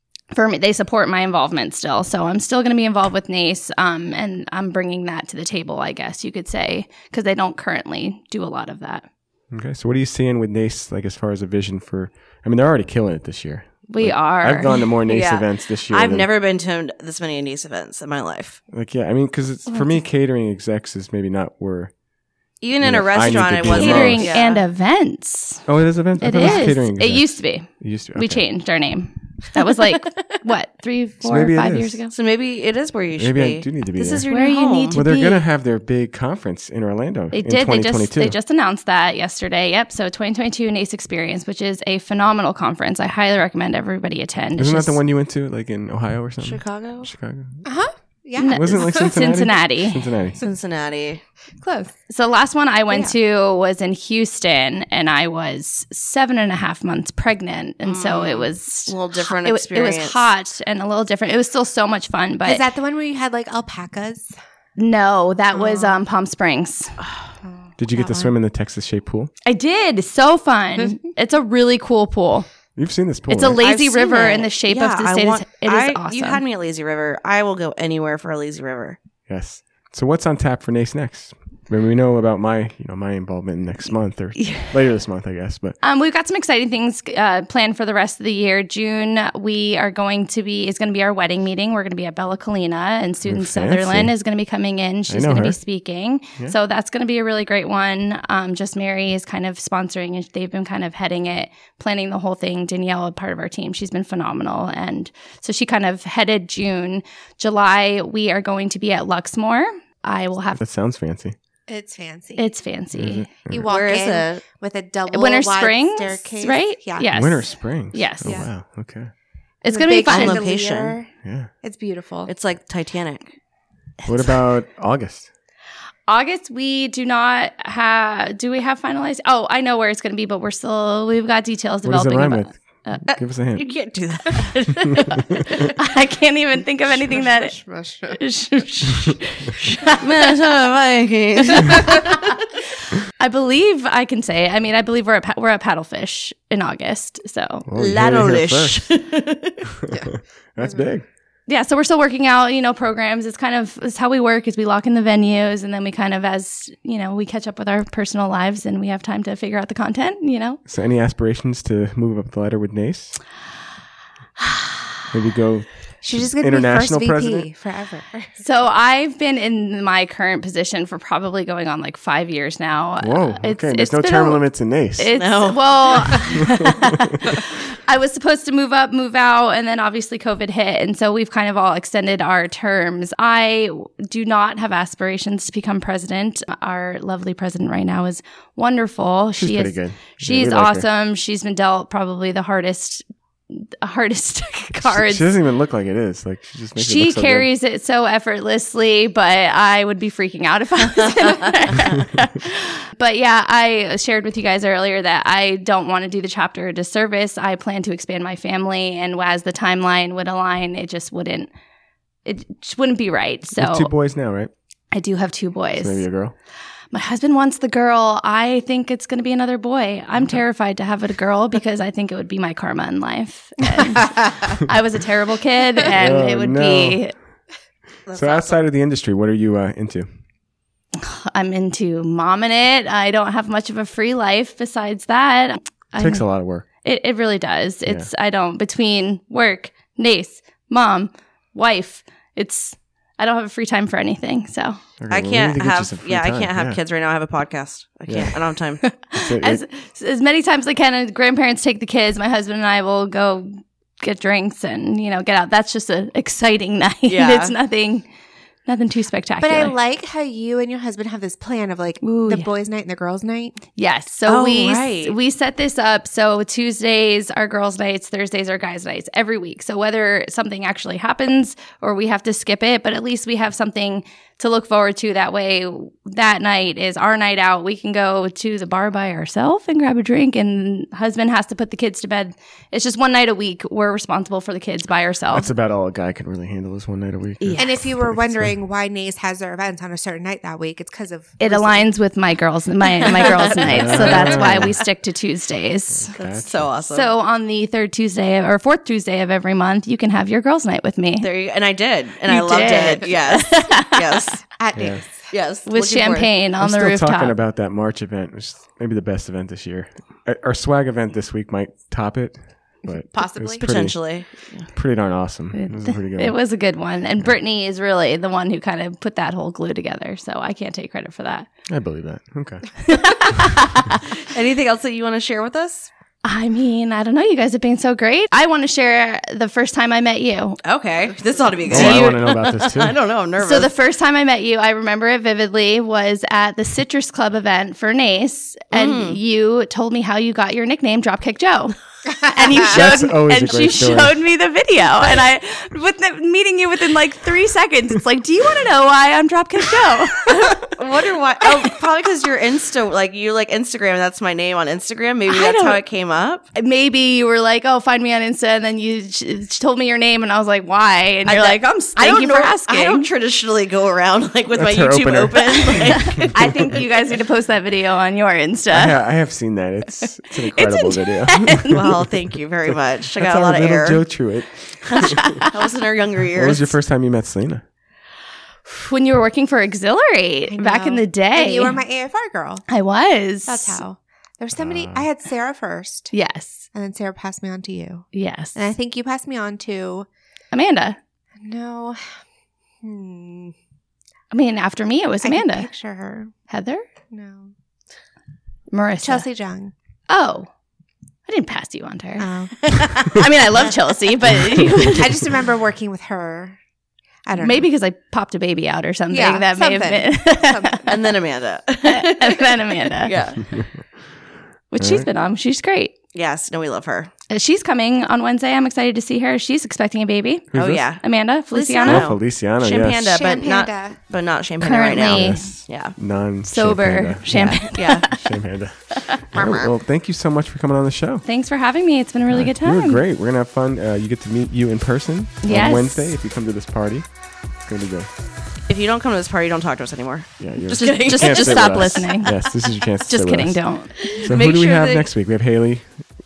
for me. They support my involvement still, so I'm still going to be involved with NACE, um, and I'm bringing that to the table, I guess you could say, because they don't currently do a lot of that. Okay. So what are you seeing with NACE, like as far as a vision for? I mean, they're already killing it this year. We Like, are. I've gone to more NACE Yeah. events this year. I've than- never been to this many Indies events in my life. Like, yeah, I mean, because it's for me, catering execs is maybe not where. Even in Yeah, I need a to restaurant, it do wasn't. the catering most. Yeah. and events. Oh, it is events. I It thought was is. catering. It execs. used to be. It used to. We okay. changed our name. That was like what three, four, five maybe it years is. ago. So maybe it is where you should Maybe be. I do need to be this there. is your Where new you home. need to Well, they're be- gonna have their big conference in Orlando. They in did. They just 2022. they just announced that yesterday. Yep. So 2022 NACE Experience, which is a phenomenal conference. I highly recommend everybody attend. It's Isn't that the just- one you went to, like in Ohio or something? Chicago, Chicago. Yeah. No. Wasn't it like Cincinnati? Cincinnati. Cincinnati. Cincinnati. Close. So the last one I went to was in Houston, and I was seven and a half months pregnant, and so it was Mm. A little different It, wa- experience. it was hot and a little different. It was still so much fun, but Is that the one where you had like alpacas? no, that was Oh. um, Palm Springs. Did you get to swim in the Texas shaped pool? I did. So fun. it's a really cool pool. You've seen this pool. It's a right? lake Lazy I've seen River it. in the shape Yeah, of the I state of want- Te- it is I- You awesome. had me at Lazy River. I will go anywhere for a Lazy River. Yes. So what's on tap for Nace next? I mean, we know about my, you know, my involvement next month or later this month, I guess. But Um, we've got some exciting things uh, planned for the rest of the year. June, we are going to be is going to be our wedding meeting. We're going to be at Bella Kalina, and Susan fancy. Sutherland is going to be coming in. She's know going to her. be speaking, so that's going to be a really great one. Um, Just Mary is kind of sponsoring, and they've been kind of heading it, planning the whole thing. Danielle, part of our team, she's been phenomenal, and so she kind of headed June. July, we are going to be at Luxmore. I will have that sounds fancy. It's fancy. It's fancy. Is it? you walk Where is in it? with a double Winter wide Springs, staircase, right? Yeah, Yes. Winter Springs. Yes. Oh, Yeah. wow. Okay. And It's a gonna be big fun. location. chandelier. Yeah. It's beautiful. It's like Titanic. What about August? August, we do not have. Do we have finalized? Oh, I know where it's going to be, but we're still. We've got details What does it developing. rhyme about- uh, with? Give us a hint. can't do that. I can't even think of anything that. Minnesota Vikings. I believe I can say. I mean, I believe we're at pa- we're at paddlefish in August. So Oh, you heard it here first. Ladolish. That's big. yeah, so we're still working out. You know, programs. It's kind of it's how we work. Is we lock in the venues, and then we kind of as you know we catch up with our personal lives, and we have time to figure out the content. You know. So, any aspirations to move up the ladder with Nace? Maybe go. She's just gonna be first International VP president? forever. So I've been in my current position for probably going on like five years now. Whoa. Uh, Okay. There's no been term a- limits in Nace. It's No. well, I was supposed to move up, move out, and then obviously COVID hit, and so we've kind of all extended our terms. I do not have aspirations to become president. Our lovely president right now is wonderful. She's she pretty is good. she's we like her. awesome. She's been dealt probably the hardest hardest cards. She, she doesn't even look like it is. Like she just makes it She look so good. carries it so effortlessly, but I would be freaking out if I was in her. but yeah, I shared with you guys earlier that I don't want to do the chapter a disservice. I plan to expand my family, and as the timeline would align, it just wouldn't. It just wouldn't be right. You have So two boys now, right? I do have two boys. So maybe a girl. My husband wants the girl. I think it's going to be another boy. I'm terrified to have a girl because I think it would be my karma in life. And I was a terrible kid, and Oh, it would no. be so outside of the industry, what are you uh, into? I'm into momming it. I don't have much of a free life besides that. It takes a lot of work. It, it really does. It's I don't between work, nace, mom, wife. It's I don't have a free time for anything. So Okay, I well, we need can't to get you some have. free Yeah, I time. can't have Yeah. kids right now. I have a podcast. I can't. Yeah. I don't have time. That's it. as as many times as I can, and grandparents take the kids. My husband and I will go get drinks and you know get out. That's just an exciting night. Yeah. it's nothing nothing too But spectacular. I like how you and your husband have this plan of like Ooh, the yeah. boys' night and the girls' night. Yes. So Oh, we right. we set this up. So Tuesdays are girls' nights, Thursdays are guys' nights every week. So whether something actually happens or we have to skip it, but at least we have something to look forward to. That way, that night is our night out. We can go to the bar by ourselves and grab a drink, and husband has to put the kids to bed. It's just one night a week. We're responsible for the kids by That's ourselves. about all a guy can really handle is one night a week. Yeah. And if you were That's- wondering why Nace has their events on a certain night that week, it's because of It aligns with my girls my my girls' nights, so that's why we stick to Tuesdays. Gotcha. That's so awesome. So on the third Tuesday or fourth Tuesday of every month, you can have your girls' night with me there you. And I did. And I You loved did. it. Yes. yes. at Yeah. Nace. Yes. with Looking forward. champagne We're on the still rooftop. talking about that March event, which is maybe the best event this year. Our- Our swag event this week might top it, but it was Possibly. pretty- Potentially. pretty, darn awesome. It was a pretty good. it one. was a good one, and Brittany is really the one who kind of put that whole glue together. So I can't take credit for that. I believe that. Okay, Oh, Anything else that you want to share with us? I mean, I don't know. You guys have been so great. I want to share the first time I met you. Okay. This ought to be oh, I good. want to know about this too. I don't know. I'm nervous. So the first time I met you, I remember it vividly, was at the Citrus Club event for Nace, and Mm. you told me how you got your nickname, Dropkick Joe. and you showed That's always a and great she story. showed me the video, and I with the, meeting you within like three seconds, it's like, do you want to know why I'm Dropkick Joe? I wonder why. Oh, probably because you're Insta, like you like Instagram. That's my name on Instagram. Maybe that's how don't- it came up. Maybe you were like, oh, find me on Insta, and then you sh- sh- told me your name, and I was like, why? And you're like, I'm. Thank you for nor- asking. I don't traditionally go around like with That's my her YouTube opener. open. Like, I think you guys need to post that video on your Insta. yeah, I have seen that. It's it's an incredible video. That's well, thank you very much. I got a our lot of little air. Joe Truitt. That was in our younger years. What was your first time you met Selena? When you were working for Exhilarate I back in know. the day, And you were my AFR girl. I was. That's how. There's somebody Ah. I had Sarah first, Yes. and then Sarah passed me on to you, Yes. and I think you passed me on to Amanda. no. Hmm. I mean, after me, it was I can Amanda. picture her. Heather? No. Marissa. Chelsea Jung. Oh. I didn't pass you on to her. Oh. I mean, I love Chelsea, but I just remember working with her. I don't Maybe because I popped a baby out or something. Yeah, that may have know. been. Something. and then Amanda. and then Amanda, yeah. which All she's right. been on. She's great. Yes. No, we love her. Uh, She's coming on Wednesday. I'm excited to see her. She's expecting a baby. Who's oh this? yeah. Amanda Oh, Feliciano, Feliciano. Feliciano. Champagne, Yes. Oh, but not Champanda. but not champagne right now. Currently- Yes. Yeah. Non sober, champagne. Yeah. Champagne. well, thank you so much for coming on the show. Thanks for having me. It's been a really good You time. were great. We're gonna have fun. Uh, you get to meet you in person on Yes. Wednesday if you come to this party. It's gonna be good. if you don't come to this party, don't talk to us anymore. Yeah, you're Just you kidding. Just, can't just stay with stop us. listening. Yes, this is your chance. To Just stay with kidding. us. Don't. So who Make do we sure have that- next week? We have Haley